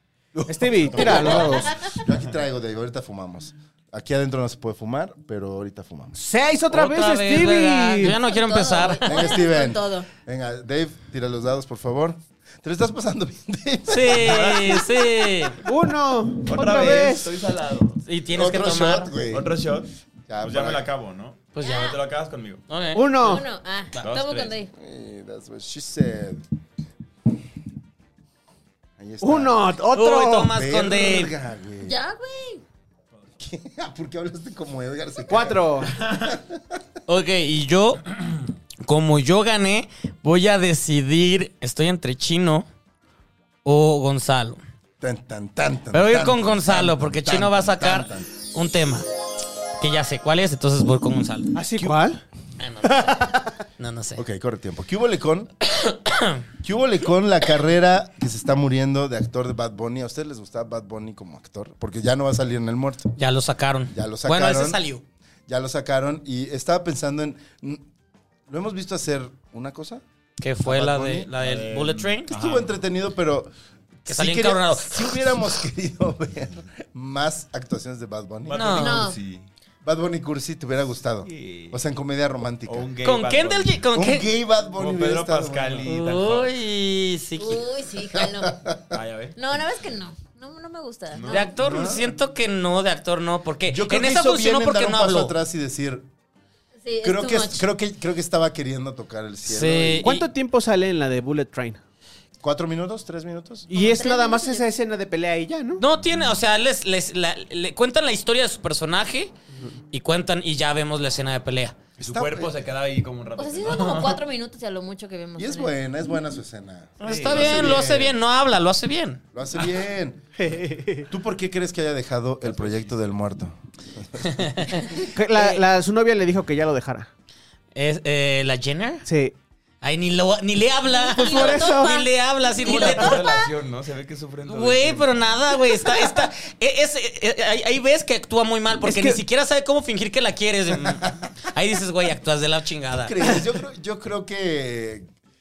Stevie, tira los dados. Yo aquí traigo, Dave, ahorita fumamos. Aquí adentro no se puede fumar, pero ahorita fumamos. ¡Seis otra, vez, ¿verdad? Yo ya Stevie! no quiero Todo, empezar. güey. Venga, Steven. Todo. Venga, Dave, tira los dados, por favor. Te lo estás pasando bien, Dave. Sí, sí. Uno, otra, vez. Estoy salado. Y tienes Otro que tomar. shot, güey. Otro shot. Ya, pues ya para- me la acabo, ¿no? Pues ya. Te lo acabas conmigo. Ok. Uno. Uno. Ah, Dos, tomo tres. con Dave. Eh, That's what she said. Ahí está. Uno, otro. Uy, tomas con Dave. Verga, güey. Ya, güey. ¿Qué? ¿Por qué hablaste como Edgar? Se Cuatro. Ok, y yo, como yo gané, voy a decidir. Estoy entre Chino o Gonzalo. Tan, tan, tan, tan, Pero voy a ir tan, con tan, Gonzalo, tan, porque tan, Chino va a tan, sacar tan, tan. un tema. Que ya sé cuál es, entonces voy con Gonzalo. ¿Así cuál? Ah, no, no sé. No, no sé. Ok, corre tiempo. ¿Qué hubo con? ¿Qué hubo con la carrera que se está muriendo de actor de Bad Bunny? ¿A ustedes les gustaba Bad Bunny como actor? Porque ya no va a salir en el muerto. Ya lo sacaron. Ya lo Bueno, ese sacaron. salió. Ya lo sacaron y estaba pensando en. ¿Lo hemos visto hacer una cosa? Que fue ¿A la, Bad de, Bunny? la del Bullet Train. Que estuvo entretenido, pero. sí Que salía quería- encabronado. sí hubiéramos querido ver más actuaciones de Bad Bunny. Bad No. Bunny No. Cursi. Bad Bunny Cursi te hubiera gustado. Sí. O sea, en comedia romántica. O un Un, gay Con Bad Kendall. Bunny. Ye- Con Ken- gay Bad Bunny. Con hubiera Pedro estado Pascal bueno. y Dan Fox. Uy, sí. Uy, sí, jalo. Ah, ya ve. No, la verdad es que no. No, no me gusta. No. De actor, siento que no, de actor no, porque Yo creo en que esa hizo bien funcionó en porque dar un no paso habló. atrás y decir, Sí, es creo too que, much. creo, que, creo que estaba queriendo tocar el cielo. Sí. ¿Cuánto Y- tiempo sale en la de Bullet Train? ¿Cuatro minutos? ¿Tres minutos? Y es tres nada más minutos. esa escena de pelea y ya, ¿no? No tiene, o sea, les, les- la- le cuentan la historia de su personaje y cuentan y ya vemos la escena de pelea. Y su Está- cuerpo se queda ahí como un rato. O sea, sí son como cuatro minutos y a lo mucho que vemos. Y es con él. buena, es buena su escena. Está bien, lo hace bien, no habla, lo hace bien. Lo hace bien. ¿Tú por qué crees que haya dejado el proyecto del muerto? Que La, Eh. la- su novia le dijo que ya lo dejara. Es, eh, la Jenner, Sí. ay, ni, lo- ni le habla. Pues por eso. Ni le habla, así ni Una le- relación, ¿no? Se ve que sufren. todo el Güey, tiempo. pero nada, güey, está, está, es- es- eh, ahí, ahí ves que actúa muy mal porque Es que- ni siquiera sabe cómo fingir que la quieres. mm". Ahí dices, güey, actúas de la Ah. chingada. ¿Crees? Yo creo, yo creo que,